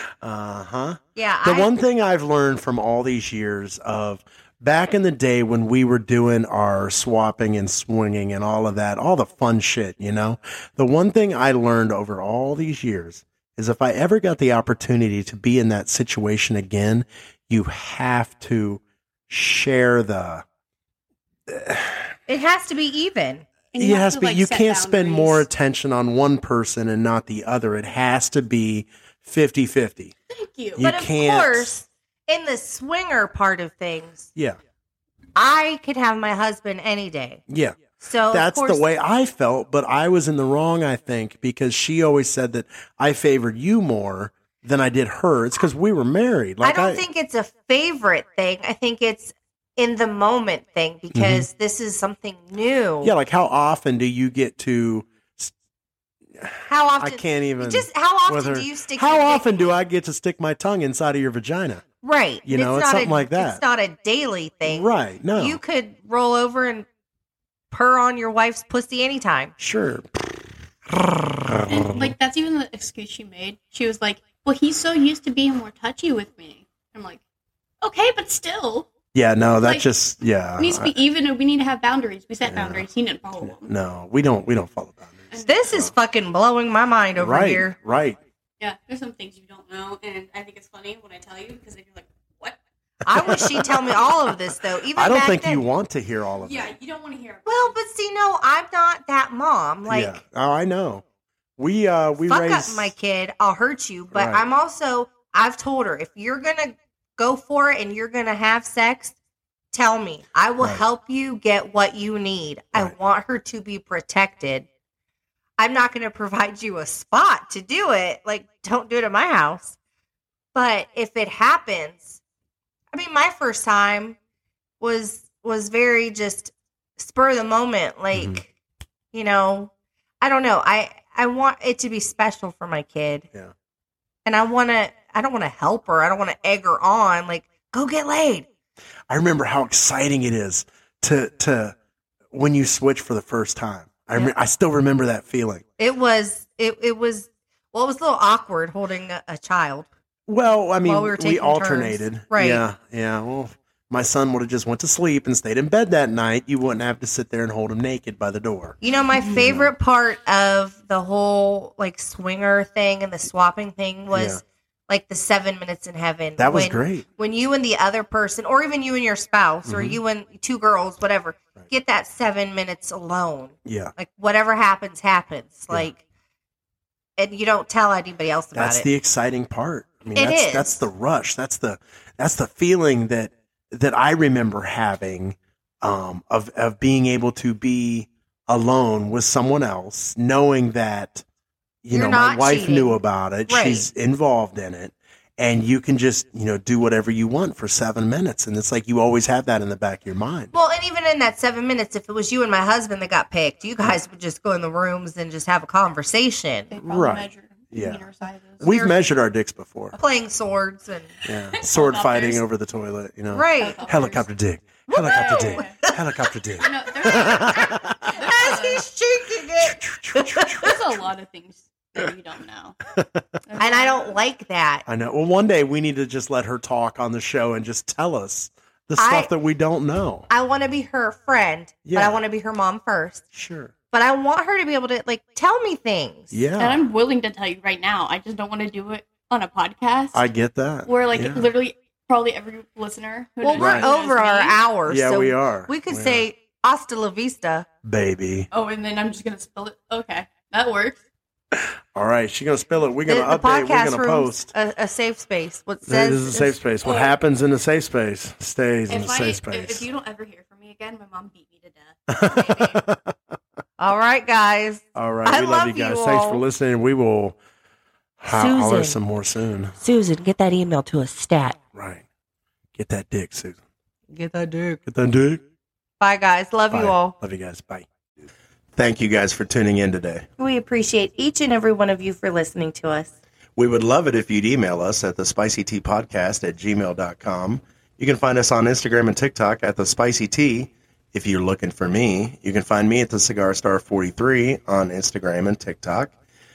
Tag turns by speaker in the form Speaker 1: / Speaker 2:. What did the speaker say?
Speaker 1: Uh huh.
Speaker 2: Yeah.
Speaker 1: The
Speaker 2: I,
Speaker 1: one thing I've learned from all these years of back in the day when we were doing our swapping and swinging and all of that, all the fun shit, you know, the one thing I learned over all these years is if I ever got the opportunity to be in that situation again, you have to share the.
Speaker 2: It has to be even.
Speaker 3: And
Speaker 1: it has
Speaker 3: to,
Speaker 1: to be,
Speaker 3: like,
Speaker 1: you
Speaker 3: set
Speaker 1: can't spend
Speaker 3: boundaries.
Speaker 1: more attention on one person and not the other. It has to be 50 50.
Speaker 3: Thank you.
Speaker 1: You
Speaker 2: but of
Speaker 1: can't-
Speaker 2: course, in the swinger part of things,
Speaker 1: Yeah.
Speaker 2: I could have my husband any day.
Speaker 1: Yeah.
Speaker 2: So of
Speaker 1: That's
Speaker 2: course-
Speaker 1: the way I felt, but I was in the wrong, I think, because she always said that I favored you more than I did her. It's because we were married. Like
Speaker 2: I don't think it's a favorite thing. I think it's in the moment thing because this is something new.
Speaker 1: Mm-hmm. Yeah, like how often do you get to?
Speaker 2: How often?
Speaker 1: I can't even.
Speaker 2: Just how often
Speaker 1: with her-
Speaker 2: do you stick?
Speaker 1: How
Speaker 2: your
Speaker 1: often
Speaker 2: dick-
Speaker 1: do I get to stick my tongue inside of your vagina?
Speaker 2: Right.
Speaker 1: you know, it's
Speaker 2: not
Speaker 1: something
Speaker 2: a,
Speaker 1: like that.
Speaker 2: It's not a daily thing.
Speaker 1: Right? No.
Speaker 2: You could roll over and purr on your wife's pussy anytime.
Speaker 1: sure.
Speaker 3: And like that's even the excuse she made. She was like, "Well, he's so used to being more touchy with me." I'm like, "Okay, but still,
Speaker 1: Yeah, no, that
Speaker 3: Like,
Speaker 1: just yeah.
Speaker 3: it needs to be even. and We need to have boundaries. We set
Speaker 1: Uh, Yeah.
Speaker 3: boundaries. He didn't follow them.
Speaker 1: no, we don't we don't follow boundaries.
Speaker 2: This is fucking blowing my mind over
Speaker 1: right,
Speaker 2: here.
Speaker 1: right.
Speaker 3: Yeah, there's some things you don't know, and I think it's funny when I tell you because then you're like, "What?"
Speaker 2: I wish she'd tell me all of this though. Even
Speaker 1: I don't
Speaker 2: back
Speaker 1: think
Speaker 2: then-
Speaker 1: you want to hear all of
Speaker 3: Yeah,
Speaker 1: it.
Speaker 3: you don't want to hear.
Speaker 2: Well, but see, no, I'm not that mom. Like,
Speaker 1: yeah. Oh, I know. We uh we
Speaker 2: fuck
Speaker 1: raised
Speaker 2: up my kid, I'll hurt you. But
Speaker 1: Right.
Speaker 2: I'm also, I've told her if you're gonna go for it and you're gonna have sex, tell me. I will
Speaker 1: Right.
Speaker 2: help you get what you need. I
Speaker 1: Right.
Speaker 2: want her to be protected. I'm not gonna provide you a spot to do it. Like, don't do it at my house. But if it happens, I mean, my first time was was very just spur of the moment like
Speaker 1: Mhm.
Speaker 2: you know i don't know i i want it to be special for my kid
Speaker 1: Yeah.
Speaker 2: and i want to i don't want to help her i don't want to egg her on like go get laid
Speaker 1: I remember how exciting it is to to when you switch for the first time. I rem-
Speaker 2: Yeah.
Speaker 1: I still remember that feeling.
Speaker 2: it was it, it was well it was a little awkward holding a, a child
Speaker 1: Well, I mean,
Speaker 2: While we
Speaker 1: we,
Speaker 2: were taking turns.
Speaker 1: alternated,
Speaker 2: Right.
Speaker 1: Yeah, yeah. Well, my son would have just went to sleep and stayed in bed that night. You wouldn't have to sit there and hold him naked by the door.
Speaker 2: you know my
Speaker 3: Mhm.
Speaker 2: favorite part of the whole like swinger thing and the swapping thing was like the seven minutes in heaven
Speaker 1: That was
Speaker 2: when-
Speaker 1: great.
Speaker 2: when you and the other person, or even you and your spouse, or
Speaker 1: Mhm.
Speaker 2: you and two girls, whatever,
Speaker 1: Right.
Speaker 2: get that seven minutes alone.
Speaker 1: Yeah,
Speaker 2: Like whatever happens, happens.
Speaker 1: Yeah.
Speaker 2: Like, and you don't tell anybody else about
Speaker 1: that's
Speaker 2: it.
Speaker 1: the exciting part. I mean,
Speaker 2: It
Speaker 1: that's
Speaker 2: is.
Speaker 1: that's the rush. That's the that's the feeling that that I remember having um, of of being able to be alone with someone else, knowing that you
Speaker 2: You're
Speaker 1: know my
Speaker 2: not
Speaker 1: wife
Speaker 2: cheating.
Speaker 1: knew about it.
Speaker 2: Right.
Speaker 1: She's involved in it. And you can just, you know, do whatever you want for seven minutes. And it's like you always have that in the back of your mind.
Speaker 2: well, and even in that seven minutes, if it was you and my husband that got picked, you guys would just go in the rooms and just have a conversation,
Speaker 3: They probably
Speaker 1: Right.
Speaker 3: measure
Speaker 1: Yeah.
Speaker 3: meter sizes.
Speaker 1: We've measured our dicks before.
Speaker 2: playing swords and
Speaker 1: Yeah. Sword fighting
Speaker 3: Helicopters.
Speaker 1: over the toilet, you know.
Speaker 2: right.
Speaker 1: Helicopter dick.
Speaker 2: Woo-hoo!
Speaker 1: Helicopter dick. Helicopter dick.
Speaker 3: No, there's,
Speaker 2: As he's cheeking it,
Speaker 3: there's a lot of things that you don't know,
Speaker 2: and I don't like that.
Speaker 1: I know. Well, one day we need to just let her talk on the show and just tell us the
Speaker 2: I-
Speaker 1: stuff that we don't know.
Speaker 2: I want to be her friend, but
Speaker 1: Yeah.
Speaker 2: I want to be her mom first.
Speaker 1: Sure.
Speaker 2: but I want her to be able to like tell me things.
Speaker 3: and
Speaker 1: Yeah.
Speaker 3: I'm willing to tell you right now. I just don't want to do it on a podcast
Speaker 1: I get that.
Speaker 3: where, like,
Speaker 1: yeah.
Speaker 3: literally, probably every listener. Who
Speaker 2: Well,
Speaker 3: knows-
Speaker 2: we're
Speaker 1: Right.
Speaker 2: over
Speaker 3: knows
Speaker 2: our
Speaker 3: me-
Speaker 2: hour,
Speaker 1: Yeah,
Speaker 2: so
Speaker 1: we are.
Speaker 2: we could
Speaker 1: We are.
Speaker 2: say hasta la vista.
Speaker 1: baby.
Speaker 3: Oh, and then I'm just gonna spill it. Okay, that works.
Speaker 1: All right, she's gonna spill it. We're
Speaker 2: The,
Speaker 1: gonna
Speaker 2: the
Speaker 1: update. We're
Speaker 2: podcast
Speaker 1: gonna
Speaker 2: room's
Speaker 1: post.
Speaker 2: a, a safe space. What
Speaker 1: This
Speaker 2: says
Speaker 1: is a safe space. What
Speaker 3: Oh.
Speaker 1: happens in the safe space stays in
Speaker 3: If,
Speaker 1: the
Speaker 3: I,
Speaker 1: safe
Speaker 3: if,
Speaker 1: space.
Speaker 3: if you don't ever hear from me again, my mom beat me to death. Maybe.
Speaker 2: All right, guys.
Speaker 1: all right,
Speaker 2: I
Speaker 1: we love,
Speaker 2: love
Speaker 1: you guys.
Speaker 2: you
Speaker 1: Thanks
Speaker 2: all.
Speaker 1: for listening. We will ho- holler
Speaker 2: Susan.
Speaker 1: some more soon.
Speaker 2: Susan, get that email to us stat.
Speaker 1: Right, get that dick, Susan.
Speaker 2: Get that dick.
Speaker 1: Get that dick.
Speaker 2: Bye, guys. Love
Speaker 1: Bye.
Speaker 2: you all.
Speaker 1: Love you guys. Bye. Thank you guys for tuning in today.
Speaker 2: We appreciate each and every one of you for listening to us.
Speaker 1: We would love it if you'd email us at the spicy tea podcast at gmail.com. You can find us on Instagram and TikTok at the spicy tea. If you're looking for me, you can find me at the cigar star 43 on Instagram and TikTok.